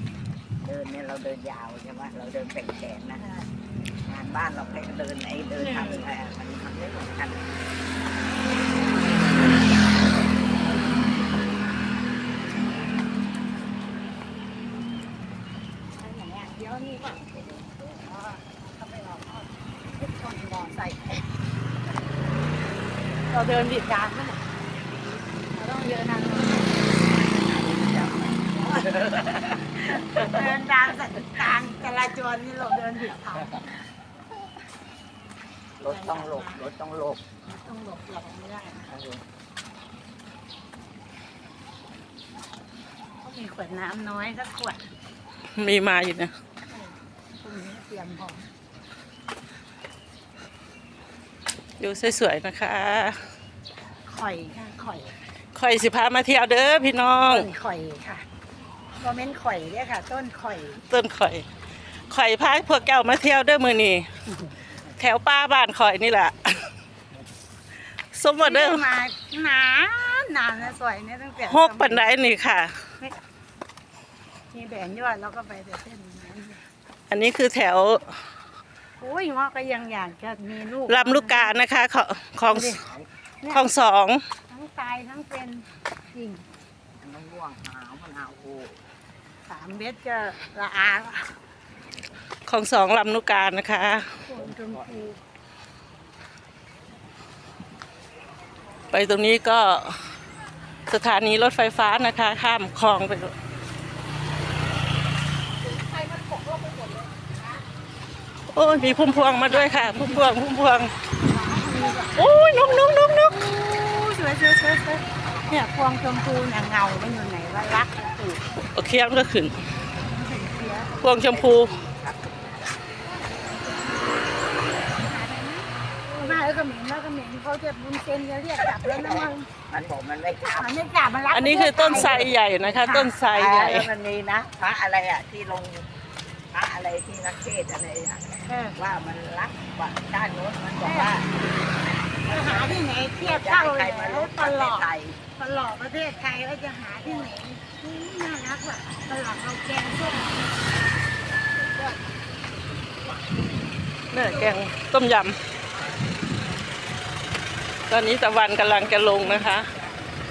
ดินเนี่ยเราเดินยาวใช่ไหมเราเดินแป่งแขนนะงานบ้านเราแค่เดินไอ้เดินทำอะไรมันมันไม่เหมือนกันอย่างเดี๋ยวนี่ก่อนอ๋อทำไมเราเอาทุกคนมอใส่เราเดินดีดกลางนั่นแหละเราต้องเดินทางโน้น เดินตามสันกลางตราจรนี่เราเดินผิดทางรถต้องหลบรถต้องหลบต้องหลบหลบไม่ได้นะเออเขามีขวดน้ำน้อยสักขวด มีมาอยู่นะพรุ่งนี้เตรียมพร้อมอยู่สวยๆนะคะข่อยค่ะข่อยข่อยสิพามาเที่ยวเด้อพี่น้องต้นข่อยค่ะ ก็เม้นข่อยเนี่ยค่ะ ต้นข่อยต้นข่อย ข่อยพาพวกเจ้ามาเที่ยวเด้อมือนี่แถวป้าบ้านข่อยนี่แหละสมบูรณ์เด้อมานานนานนะสวยเนี่ยตั้งแต่หกปันไดนี่ค่ะมีแบนยอดแล้วก็ไปแต่เส้นนั้นอันนี้คือแถวโอ้ยงอก็ยังอยากจะมีลูกลำลูกกานะคะของของของสองทั้งตายทั้งเป็นจริงมันง่วงหาวมันหาวโอ้สามเม็ดจะละอาของสองลำลูกกานะคะชมพูไปตรงนี้ก็สถานีรถไฟฟ้านะคะ ข้ามคลองไปโอ้ยมีพุ่มพวงมาด้วยค่ะพุ่มพวงพุ่มพวงโอ้ยนกนกนกนกสวยสวยสวย เนี่ยพวงชมพูเนี่ยเงามันอยู่ไหนว่ารักถูกโอเคมันก็ขึ้นเสียพวงชมพูมาแล้วก็เหม็นแล้วก็เหม็นเขาจะบุญเซนจะเรียกกลับแล้วนะมึงมันบอกมันไม่กลับมันไม่กลับมันรักอันนี้คือต้นไทรใหญ่นะคะ ต้นไทรใหญ่แล้วมันมีนะพระอะไรอะที่ลงพระอะไรที่นักเทศน์อะไรอะเออว่ามันรักกว่าด้านโน้นมันบอกว่า จะหาที่ไหนเทียบเท่าให้ใครเลยตลอดตลอดประเทศไทยแล้วจะหาที่ไหนน่ารักว่ะตลอดเอาแกงส้มเนี่ยแกงต้มยำ ตอนนี้ตะวันกำลังจะลงนะคะ